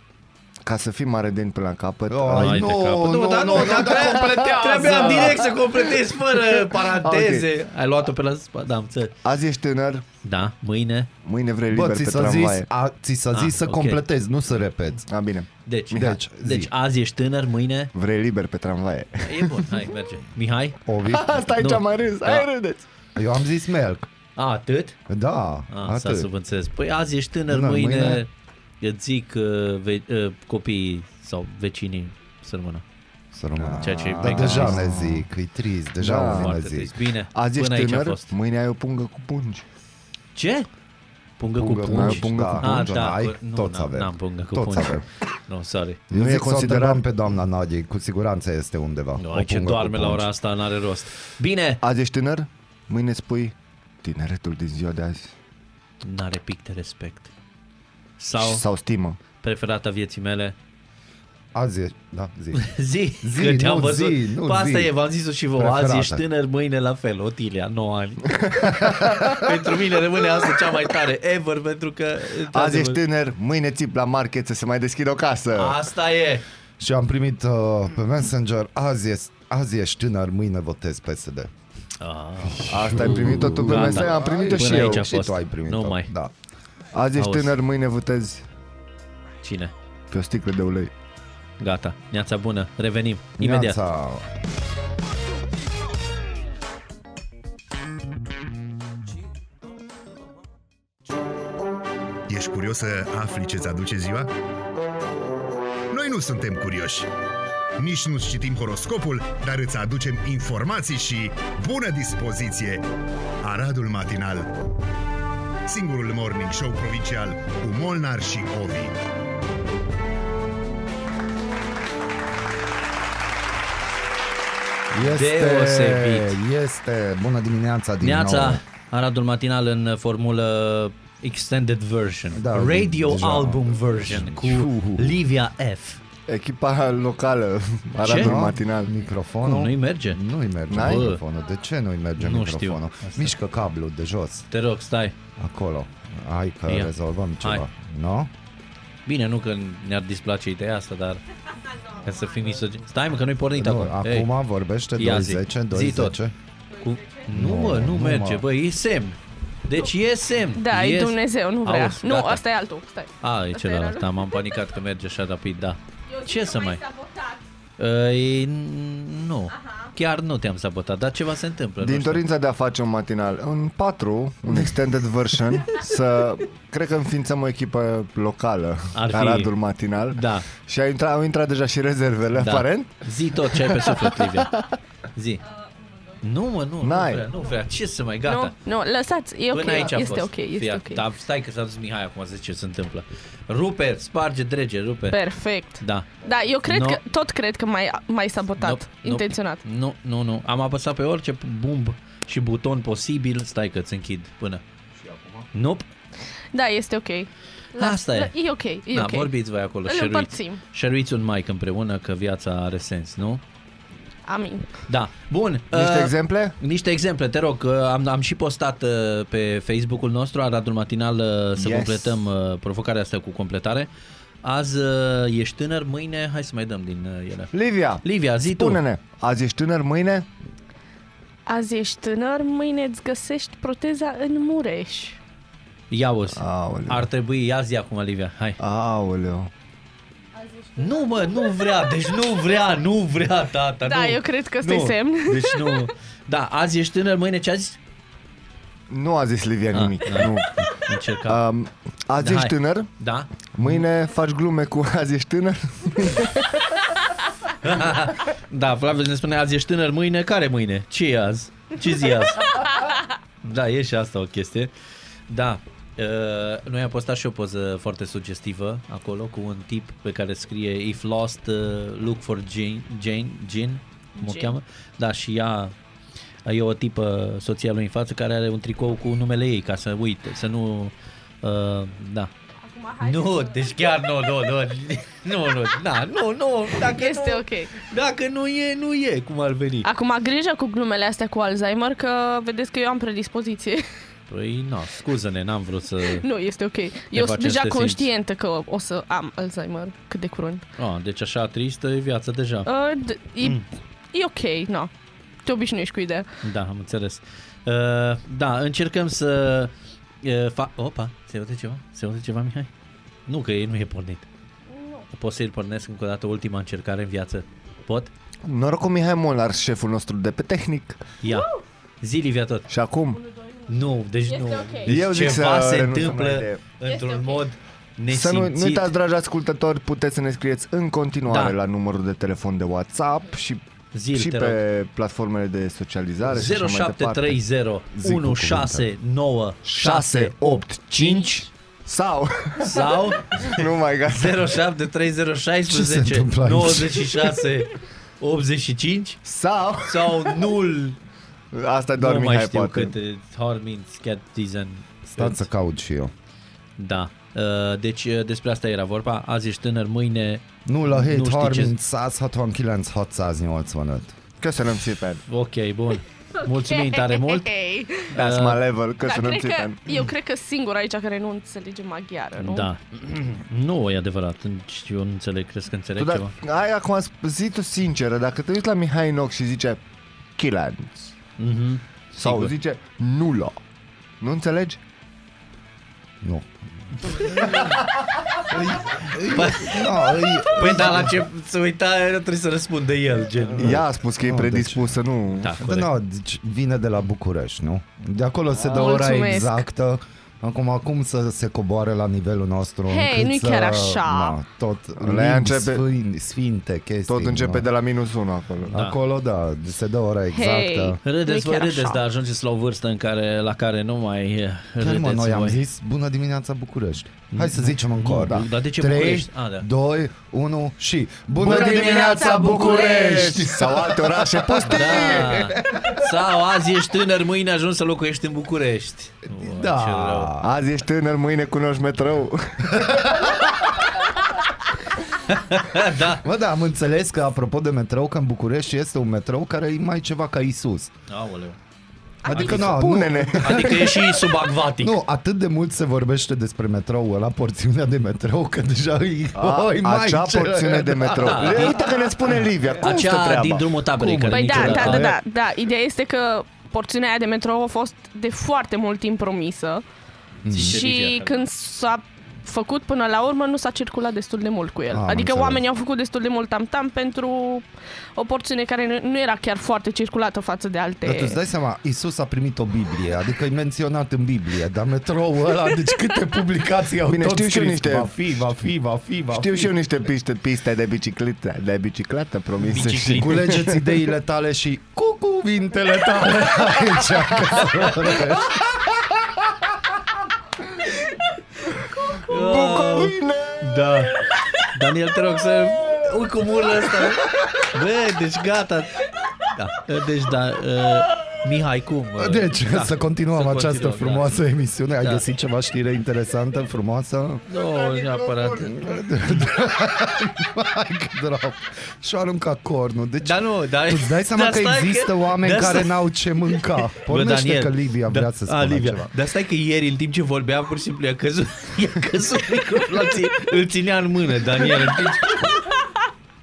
Ca să fii mare din până la capăt, Ai, ai- Hai de capăt. nu, nu, dar nu, dar dar tre- completează. Trebuia direct să completezi fără paranteze. Okay. Ai luat-o pe la... spa- Da, am înțeles. azi ești tânăr, Da, mâine. mâine vrei liber Bă, ți pe s-a zis, tramvaie. a, ți s-a Ah, zis să ok. completezi, nu să repeți. A, bine. Deci, Mihai, deci, zi. deci azi ești tânăr, mâine... Vrei liber pe tramvaie. E bun, hai, merge. Mihai? Ovi, Asta aici Nu. am mai râs, hai râdeți. eu am zis melc. A, atât? Da, A, Ah, s-a atât. subînțeles. Păi azi ești tânăr, Da, mâine... mâine- Îți zic uh, ve- uh, copiii sau vecinii să rămână. Să rămână. Ceea ce e Dar mega Ah, deja trist. ne zic, e trist, deja Da. da, vine Foarte zic. trist. Bine, Azi până ești aici a tânăr, fost. mâine ai o pungă cu pungi. Ce? Pungă, Pungă cu cu pungi? pungi, pungă da. cu Ah, pungi, da, ai? bă, nu, Toți n-am- avem. N-am pungă cu Toți pungi. avem. Nu, sorry. Eu Nu e zic să o considerat- întrebăm pe doamna Nadie, cu siguranță este undeva. Nu, o aici pungă cu doarme la pungi. ora asta, n-are rost. Bine, Azi ești tânăr, mâine spui tineretul din ziua de azi. n-are pic de respect. Sau Sau stimă. preferata vieții mele, Azi e, da, zi. zi, Zi, că te-am nu, văzut. zi, nu, Pă, asta zi. e, v-am zis-o și vouă, azi Preferată. ești tânăr, mâine la fel, Otilia, 9 ani. pentru mine rămâne asta cea mai tare ever, pentru că... Azi ești într-adevăr, tânăr, mâine țip la market să se mai deschidă o casă. Asta e. Și am primit uh, pe Messenger, azi, e, azi ești tânăr, mâine votez PSD. Ah, Asta ai primit-o tu pe Gata. mesaj, am da, primit-o Până și eu. aici a și fost. tu ai primit Nu mai. Da. Azi ești Auzi. tânăr, mâine votezi cine? pe o sticlă de ulei. Gata, neața bună, revenim imediat. Neața. Ești curios să afli ce-ți aduce ziua? Noi nu suntem curioși. Nici nu citim horoscopul, dar îți aducem informații și bună dispoziție! Aradul Matinal Singurul morning show provincial cu Molnar și Ovi. Este, Deosebit. este, bună dimineața din Neața, nou. Aradul Matinal în formulă extended version, Da, radio deja. album version cu Uhu. Livia F. Echipa locală, Ce? Aradul Matinal. Da? Microfonul. Nu-i merge. Nu-i merge N-ai? microfonul. De ce nu-i merge Nu microfonul? Mișcă cablul de jos, Te rog, stai. acolo. Hai că Ia. rezolvăm ceva. Hai. Nu? Bine, nu că ne-ar displace ideea asta, dar ca să fim isogeni. Stai mă, că nu-i pornit Nu, acum. Ei, acum vorbește ia 210, zi. Zi tot. 210. cu... Nu mă, nu, nu, merge, mă. bă, e semn. Deci e semn. Da, e e Dumnezeu, nu vrea. Auzi, nu, gata. asta e altul. Stai. A, e Asta era celălalt, lui. da, m-am panicat că merge așa rapid, da. Ce să mai... sabotat. Ei, nu, chiar nu te-am sabotat, dar ceva se întâmplă. nu Din știu. dorința de a face un matinal, în 4, un extended version, să cred că înființăm o echipă locală, Ar fi- Aradul Matinal. Da. Și au intrat, au intrat deja și rezervele, Da. aparent. Zi tot ce ai pe suflet, Livia. Zi. Uh, Nu, mă, nu, nu N-ai. vrea, nu vrea. Ce să mai, gata. Nu, nu, lăsați, e ok, Până aici a este fost. ok, este Fii Da. ok. at- Dar stai că s-a dus Mihai acum să zic ce se întâmplă. Rupe, sparge, drege, rupe. Perfect. Da. Da, eu cred No. că, tot cred că mai, mai sabotat, Nope, nope. intenționat. Nu, nu, nu. Am apăsat pe orice bumb și buton posibil. Stai că ți închid până. Și acum? Nope. Da, este ok. Da, Asta e. E ok, e Da, ok. vorbiți voi acolo. Îl Șeruiți. împărțim. Șeruiți un mic împreună că viața are sens, nu? Amin. Da. Bun. Niște uh, exemple? Niște exemple, te rog, că am, am și postat uh, pe Facebook-ul nostru, Aradul Matinal, uh, să Yes. yes. completăm uh, provocarea asta cu completare. Azi uh, ești tânăr, mâine hai să mai dăm din uh, ele. Livia, Livia, zi tu. spune-ne, azi ești tânăr, mâine? Azi ești tânăr, mâine îți găsești proteza în Mureș. Ia uzi. Aoleu. Ar trebui, ia zi acum, Livia, hai. Aoleu. Azi ești Nu, mă, nu vrea, deci nu vrea, nu vrea tata, Da, nu. eu cred că ăsta-i Nu. semn. Deci nu. Da, azi ești tânăr, mâine ce azi? Nu a zis Livia nimic. Nu. Încerca. Um, Ah. azi Da, ești hai. tânăr, Da? mâine faci glume cu azi ești tânăr. Da, Flavius ne spune azi ești tânăr, mâine care mâine? Ce e azi? Ce zi e azi? da, e și asta o chestie. Da, uh, noi am postat și o poză foarte sugestivă acolo cu un tip pe care scrie If lost, uh, look for Jane, Jane, Jane, cum o Jane. cheamă? Da, și ea e o tipă, soția lui în față, care are un tricou cu numele ei, ca să uite, să nu... Uh, da. Acum, hai nu, deci chiar nu, nu, nu, nu, nu, da, nu, nu, dacă Este nu, ok. dacă nu e, nu e, cum ar veni. Acum, grijă cu glumele astea cu Alzheimer, că vedeți că eu am predispoziție. Păi, nu, scuză-ne, n-am vrut să... nu, este ok. Eu sunt facem deja să te simți. conștientă că o să am Alzheimer cât de curând. Ah, deci așa tristă e viața deja. Uh, d- e, Mm. e ok, nu. Te obișnuiești cu ideea. Da, am înțeles. Uh, da, încercăm să... Uh, fa- Opa, se aude ceva? Se aude ceva, Mihai? Nu, că ei nu e pornit. Pot să-i pornesc încă o dată ultima încercare în viață. Pot? Noroc cu Mihai Molnar, șeful nostru de pe tehnic. Ia. Zi, Livia, tot. Și acum, Nu, deci nu. Este ok. Deci Eu zic ceva să se renunțăm la întâmplă idee. într-un Este ok. mod nesimțit. să nu, nu uitați, dragi ascultători, puteți să ne scrieți în continuare Da. la numărul de telefon de WhatsApp și, Zil, și te pe platformele de socializare. și așa mai departe. 0730 Zic cu 169 685 Sau, sau nu mai gata, 073016 Ce se întâmplă aici? 96 85 sau, sau nul asta doar nu mai Mihai știu poate. câte Hormin Skeptizen Stați să caut și eu. da Uh, deci uh, despre asta era vorba Azi ești tânăr, mâine Null erhält Nur Stitches. 30, 129, 185. Köszönöm szépen. Ok, bun Mulțumim tare mult Hey. Da. That's my level. Dar Köszönöm Da, cred că, szépen. eu cred că singur aici care nu înțelege maghiară, nu? Da Nu e adevărat Nici Eu nu înțeleg Crezi că Tu, înțeleg dar, ceva ai acum sp- zi tu sinceră, dacă te uiți la Mihai în ochi și zice Kilanț Mhm. sau Sigur. zice Nula, nu înțelegi? Nu. da, Păi dar la ce să uita Trebuie să răspundă el gen. Ea a spus că e Nu, predispus să nu... deci- Da, Da, corect. da, deci vine de la București, nu? De acolo se dă ora Mulțumesc. exactă. Acum, acum să se coboare la nivelul nostru Hei, încât nu-i să, chiar așa. Na, tot La limbi ea începe- sfânt- sfinte, chestii. Tot începe na. de la minus 1 acolo. Da. Acolo, da, se dă ora Hei. exactă. Râdeți, Nu-i voi chiar râdeți, așa. dar ajungeți la o vârstă în care, la care nu mai eh, Chiar râdeți mă, noi voi. am zis bună dimineața București. Hai să zicem în cor. da. Dar de ce București? Ah, da. 2, 1 și... Bună, dimineața, București! Sau alte orașe Da. postii! Sau azi ești tânăr, mâine ajungi să locuiești în București. Bă, Da. ce rău. Azi ești tânăr, mâine cunoști metrou. da. Mă, da, am înțeles că, apropo de metrou, că în București este un metrou care e mai ceva ca Isus. Aoleu. Adică, na, nu, Pune-ne! Adică e și subacvatic. nu, atât de mult se vorbește despre metrou, la porțiunea de metrou, că deja e... Oi, A, mai, acea ce- porțiune de metrou. Da. Uite că ne spune Livia, cum stă Acea treaba? din drumul taberei care Păi da, niciodată... da, da, da, da. Ideea este că porțiunea aia de metrou a fost de foarte mult timp promisă Mm. Zice Livia, și care- când s-a făcut până la urmă nu s-a circulat destul de mult cu el. Ah, am adică înțeles. oamenii au făcut destul de mult tam-tam pentru o porțiune care nu, nu era chiar foarte circulată față de alte. Dar tu îți dai seama, Isus a primit o Biblie, adică e menționat în Biblie, dar metroul ăla, deci câte publicații au Bine, tot știu și eu scris, niște- va fi, va fi, va fi, va Știu fi. și eu niște piste, piste de bicicletă, de bicicletă promise și cu Culegeți ideile tale și cu cuvintele tale aici. că să vorbești. Bucovine! Da. Daniel, te rog să... Ui cum urlă ăsta. Bă, deci gata. Da. Deci da, uh, Mihai, cum? uh, Deci, da. să continuăm Să această continuăm, da. frumoasă emisiune. Ai Da. găsit ceva știre interesantă, frumoasă? Nu, neapărat. Hai că drop. Și-a aruncat cornul. Deci, Dar nu, dar... tu îți dai seama dar că Da, stai există oameni dar care stai- n-au ce mânca. Pornește că Libia da- vrea să a, spună Livia. ceva. Dar stai că ieri, în timp ce vorbeam, pur și simplu i-a căzut, i-a căzut microfonul, la ții- îl ținea în mână, Daniel. În timp ce...